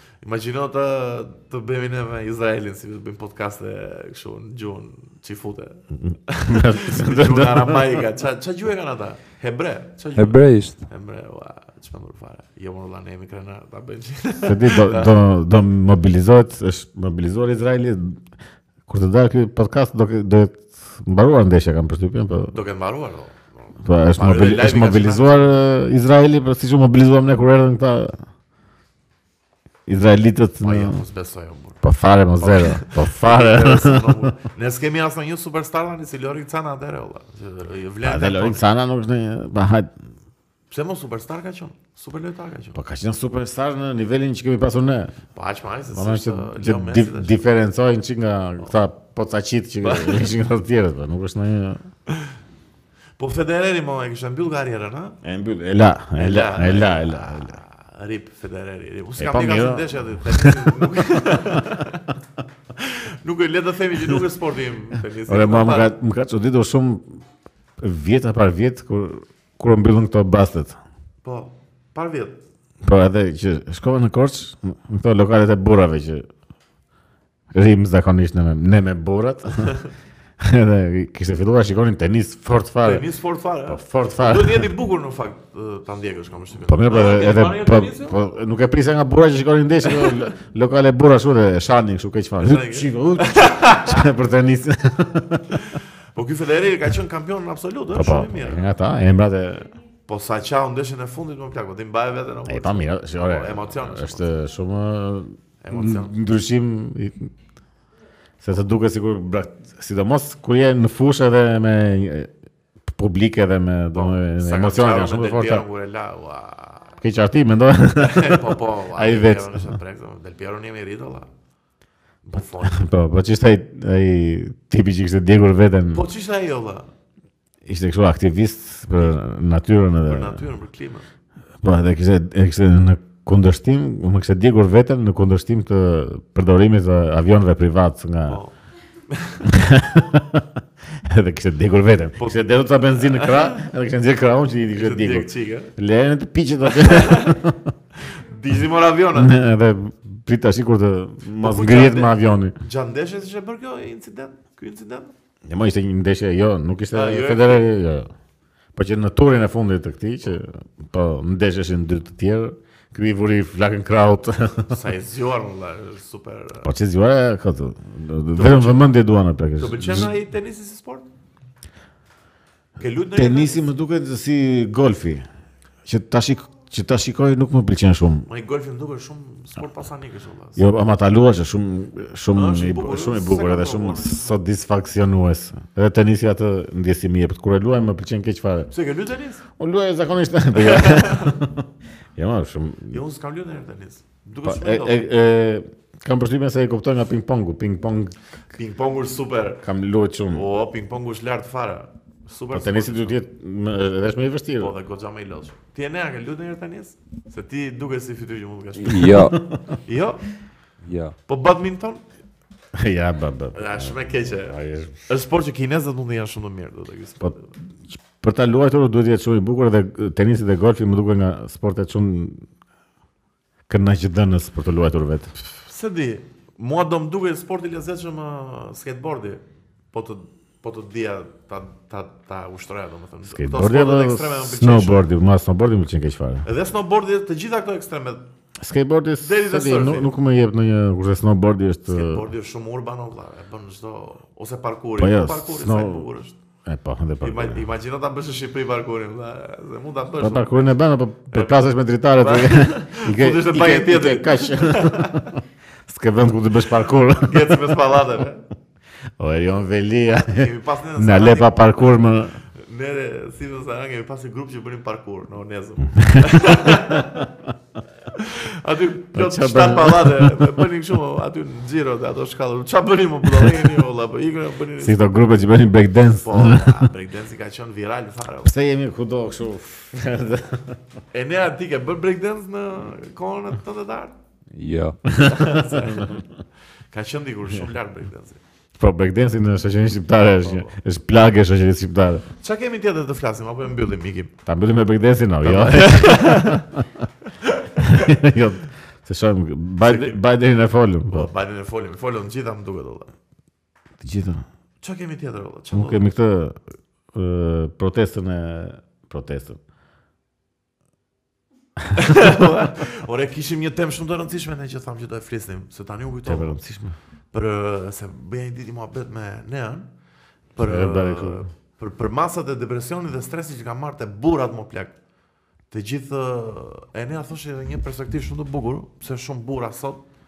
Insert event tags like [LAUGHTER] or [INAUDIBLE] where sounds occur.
Imagjino të të bëhemi ne me Izraelin, si të bëjmë podcaste kështu në gjuhën [LAUGHS] çifute. Në Gjuhën aramaika, ça ça gjuhë e kanë ata? Hebre, ça gjuhë? Hebrejisht. Hebre, ua, çfarë më fare. Jo më valla ne jemi krenar, ta bëjmë. [LAUGHS] Se di do do do mobilizohet, është mobilizuar Izraeli kur të dalë ky podcast do ke- do jetë mbaruar ndeshja kam përshtypjen, po Do ketë mbaruar. o. po është Mbaruar, live-i mobili- ka është qenë mobilizuar e, Izraeli, po siç u mobilizuam ne kur erdhën këta Izraelitët Po në- jo, mos besoj o burr. Po fare mo zero, po [LAUGHS] fare. Ne s'kemi asnjë superstar tani si Lorik Cana atëre valla. Që A dhe Lorin Vlen. po, Sana nuk është një... Pa hajt, Pse mos superstar ka qenë? Super lojtar ka qenë. po ka qenë superstar në nivelin që kemi pasur ne. Po aq më ai se Po në s'është që, që Leo Messi. di- tash. diferencojnë që nga këta pocaqit [LAUGHS] që ishin nga të tjerët, po nuk është ndonjë Po Federeri mo e kishte mbyll karrierën, ha? E mbyll, e la, e la, e la, e la. e la. Ah, Rip Federeri, rip. Unë E, s'kam pa pjeka mira. se ndeshja aty. tenisi Nuk [LAUGHS] Nuk e le të themi që nuk është sporti im tenisi. Ore, mua më ka më ka çuditur shumë vjet par vjet kur kur u mbyllën këto bastet. Po, par vjet. Po edhe që shkova në Korç, në këto lokalet e burrave që rrim zakonisht ne me, ne me burrat. [LAUGHS] edhe kishte filluar shikonin tenis fort fare. Tenis sport fare. Po ha? fort Duhet fare. të jetë i bukur në fakt ë, ta ndjekësh kam përshtypjen. Ah, Po mirë, po A, edhe Gjermania po, tenisi? po nuk e prisa nga burra që shikonin ndeshje, [LAUGHS] jo, lo- lokale burra ashtu dhe shani kështu keq fare. Shani, Shiko, [LAUGHS] për tenis. Po ky Federeri ka qenë kampion absolut, Po është po. shumë i mirë. Nga ta, emrat e Po sa qau ndeshjen e fundit më plak, po ti mbaje veten apo. E pa mirë, si ore. Po, emocion është, Është shumë Emocion. n- ndryshim i se të duket sikur brak- sidomos kur je në fushë edhe me një- publik edhe me domethënë Sa Po, ka emocionet qau janë me shumë të Del forta. Piero kur e la, ua. [LAUGHS] Ke qartë mendoj. [LAUGHS] Po po, ua, Ai Del vet. Piero nëse prek, do- Del Piero një mirë do la. [LAUGHS] Buffon. Po, po ç'ishte ai ai tipi që kishte djegur veten. Po ç'ishte ajo valla? Ishte kështu aktivist për natyrën edhe Për natyrën, për klimën. Po, edhe kishte e kishte në kundërshtim, më kishte djegur veten në kundërshtim të përdorimit të avionëve privat nga Po. edhe kishte djegur veten. Po. Kishte dhënë ca benzinë në [LAUGHS] krah, edhe kishte nxjerr krahun që i kishte Ishte djegur. djeg çika. Lejën të piqet [LAUGHS] atë. Dizim mor avionat. edhe prit tash kur të mos Po, ku ngrihet qatë? me avioni. Gjatë ndeshjes ishte bërë kjo incident, ky incident. Ne më ishte një ndeshje, jo, nuk ishte A, jo e- Federer, jo. Po që në turin e fundit të këtij që po ndesheshin dy të tjerë, ky i vuri flakën [LAUGHS] kraut. Sa e zgjuar valla, super. po që zgjuara këtu. Vetëm vëmendje duan atë Do plakësh. pëlqen ai tenisi si sport? Ke luajtur Tenisi më duket si golfi, që ta shik që ta shikoj nuk më pëlqen shumë. Më i golfi më duket shumë sport pasanik është valla. Jo, ama ta luash është shumë shumë Është i i bukur, shumë i s'e bukur kam edhe shumë provuar. satisfaksionues. Edhe tenisi atë ndjesimi jep. Kur e luaj më pëlqen keq fare. Pse ke luajtur tenis? Unë luaj zakonisht. Po, [LAUGHS] jo. Jo, ma, shumë Jo, unë s'kam luajtur ndonjëherë tenis. Më Po, Duket e, shumë e, e e, kam përshtypjen se e kuptoj nga ping-pongu. Ping-pong ping-pongu është super. kam luajt shumë. O, ping-pongu është lart fare. Super. Po sport. tenisi duhet të jetë jo. më- edhe është më i vështirë. Po dhe goxha më i lodh. Ti e nea ke luajtur ndonjëherë tenis? Se ti duket si fytyrë që mund të ka shpëtuar. Jo, Jo. jo. Po badminton? [LAUGHS] ja, ba, ba. Ja, shumë e keqe. Ai është Është sport që kinezët mund të janë shumë të mirë, do të thotë. Po, për ta luajtur duhet të jetë shumë i bukur dhe tenisi dhe golfi më duken nga sportet shumë kënaqëdhënës për të luajtur vetë. Se di, mua do më duke sporti lezetshëm ë, skateboardi, po të po të dija ta ta ta ushtroja domethënë. Këto Skateboardi sportet ekstreme apo më pëlqejnë shumë. snowboardi, ma snowboardi më pëlqen keq fare. Edhe snowboardi, të gjitha këto ekstreme. Skateboardi Deri te se di, nuk, surfi. nuk më jep ndonjë kurse snowboardi është Skateboardi është shumë urban o vëlla, e bën çdo ose parkuri, Po po jo, parkuri snow- sa i bukur është. e po, edhe po. Ima- Imagjino ta bësh në Shqipëri parkurin, vëlla, se mund ta bësh. Po vëlla. parkurin e bën apo përplasesh me dritare ti. I ke Futesh në i baje ke i ke tjetër. kaq. S'ke vend ku të bësh parkur. [LAUGHS] Gjeci me [LAUGHS] spallateve. O Erion Velia. Kemi pas në Na le pa parkur më Ne si do sa kemi pas një grup që bënin parkur në Onezëm. [LAUGHS] aty plot çfarë shtat bënin? pallate, e bënin kështu aty në xhiro dhe ato shkallë. Ç'a bënin më budallëni valla, po ikën bënin. si këto grupe që bënin breakdance. Po, a, breakdance ka qenë viral fare. valla. Pse jemi kudo kështu? E ne aty ke bër breakdance në kohën e të të art. Jo. Ka qenë dikur shumë lart breakdance. [LAUGHS] Po breakdance në shoqërinë shqiptare është një është plagë e shoqërisë shqiptare. Ç'a kemi tjetër të flasim apo e mbyllim mikim? Ta mbyllim me breakdance no, jo. [LAUGHS] jo. Se shohim baj- baj deri në folëm. Po, Po, bajnë e folim, folëm të gjitha më duket valla. të gjitha. Ç'a kemi tjetër valla? Ç'a Nuk do- kemi këtë ë, protestën e protestën. Ore kishim një temë shumë të rëndësishme ne që thamë që do e flisnim, se tani u Të kujtova. rëndësishme. për eh, se bëja një ditë muhabet me Nean për E, bëri eh, kështu. për për masat e depresionit dhe stresit që ka marrë te burrat më plak. Të gjithë eh, e Nea thoshte edhe një perspektivë shumë të bukur, pse shumë burra sot